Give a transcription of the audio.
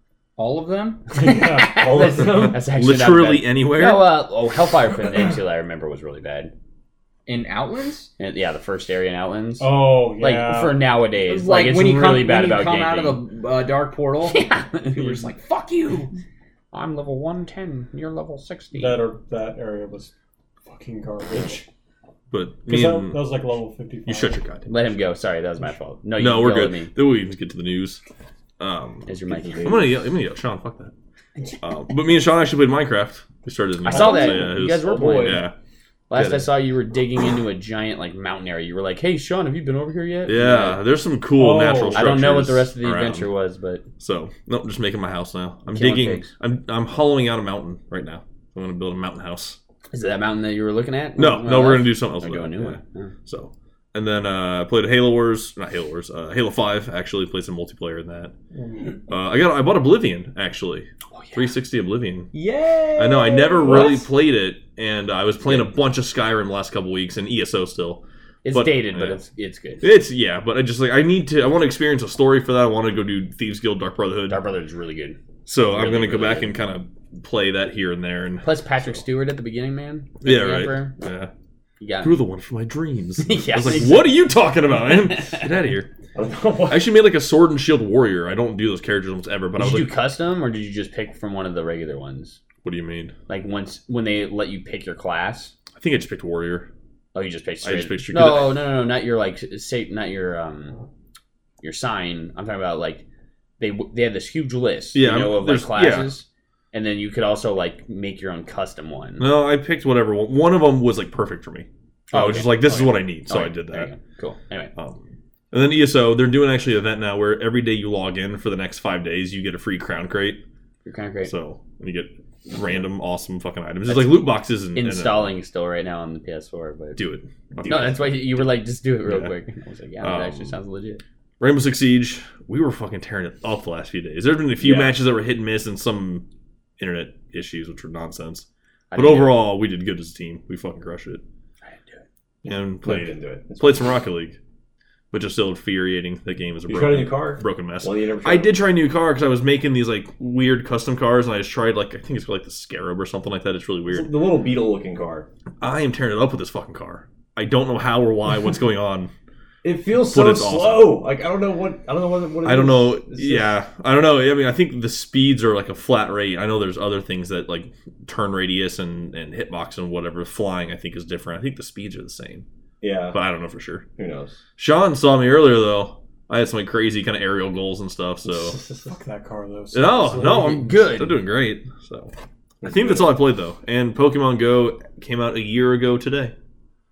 All of them. Yeah. all of them. That's actually not literally bad. anywhere. No, uh, oh, Hellfire Peninsula, I remember was really bad. in Outlands. And, yeah, the first area in Outlands. Oh like yeah. for nowadays, like, it's when you really come, bad when you about come ganking. out of the uh, dark portal, you were You're just like fuck you. I'm level one ten. You're level sixty. that or that area was fucking garbage. but Because me that, and, that was like level fifty. you shut your goddamn. Let him go. Sorry, that was my fault. No, you No, can we're go with good. Me. Then we even get to the news. Um, Is your mic? I'm gonna yell, I'm gonna yell, Sean. Fuck that. Um, but me and Sean actually played Minecraft. We started. in I saw Minecraft, that. so yeah, it you was- guys were oh, boy. playing. Yeah, Last Yeah. I saw, you were digging into a giant like mountain area. You were like, "Hey, Sean, have you been over here yet?" yeah. There's some cool Oh. natural. I don't know what the structures rest of the around. adventure was, but So nope, I'm just making my house now. I'm Killing digging. pigs. I'm I'm hollowing out a mountain right now. I'm gonna build a mountain house. Is it that mountain that you were looking at? No, no, we're gonna do something else. I'll with Oh, go a that. new Yeah. one. Yeah. So, and then uh, I played Halo Wars, not Halo Wars, uh, Halo Five. Actually, played some multiplayer in that. Mm. Uh, I got, I bought Oblivion actually, Oh, yeah. 360 Oblivion. Yay! I know I never What? really played it, and I was playing a bunch of Skyrim last couple weeks and ESO still. It's But- dated, but yeah. it's it's good. It's yeah, but I just like I need to. I want to experience a story for that. I want to go do Thieves Guild, Dark Brotherhood. Dark Brother is really good. so I'm really, gonna go really back good. and kind of play that here and there, and Plus Patrick Stewart at the beginning, man. Yeah, The right. Emperor. yeah, You got you're the one from my dreams. Yeah, I was like, exactly. what are you talking about, man? Get out of here. I don't know I why. actually made like a sword and shield warrior. I don't do those characters almost ever, but I did was you like, do custom or did you just pick from one of the regular ones? what do you mean? Like once when they let you pick your class. I think I just picked warrior. Oh, you just picked. I Straight. just picked straight- No, no, no, no, not your like safe, not your um, your sign. I'm talking about like they w- they had this huge list, Yeah, you know, of like there's- yeah. classes, and then you could also like make your own custom one. Oh, No, I picked whatever one. One of them was like perfect for me. I was okay. just like, this is Okay. what I need, so Okay, I did there you that. go. Cool. Anyway, Um, and then ESO, they're doing actually an event now where every day you log in for the next five days, you get a free crown crate. you're kind of great. So and you get random awesome fucking items. It's like loot boxes and and, uh, Installing still right now on the PS4, but do it. Fuck no, it. that's why you you were like, just do it real Yeah. quick. I was like, yeah, Um, that actually sounds legit. Rainbow Six Siege. We were fucking tearing it up the last few days. There's been a few Yeah. matches that were hit and miss and some internet issues, which were nonsense. I But didn't do it. overall, we did good as a team. We fucking crushed it. I didn't do it. And No, you didn't played do it. It's played some Rocket League, which is still infuriating. The game is a You tried a new broken, car. broken mess. One you never I tried. did try a new car because I was making these like weird custom cars, and I just tried like I think it's like the Scarab or something like that. It's really It's weird. The little beetle looking car. I am tearing it up with this fucking car. I don't know how or why. What's going on? It feels But so it's awesome. slow. Like I don't know what I don't know what, what it I don't is. know. It's just- Yeah, I don't know. I mean, I think the speeds are like a flat rate. I know there's other things that like turn radius and and hitbox and whatever flying. I think is different. I think the speeds are the same, Yeah. but I don't know for sure. Who knows? Sean saw me earlier though. I had some like crazy kind of aerial goals and stuff. So Fuck that car though. So- no, so- no, I'm Good. I'm doing great. So I think that's all I played though. And Pokemon Go came out a year ago today,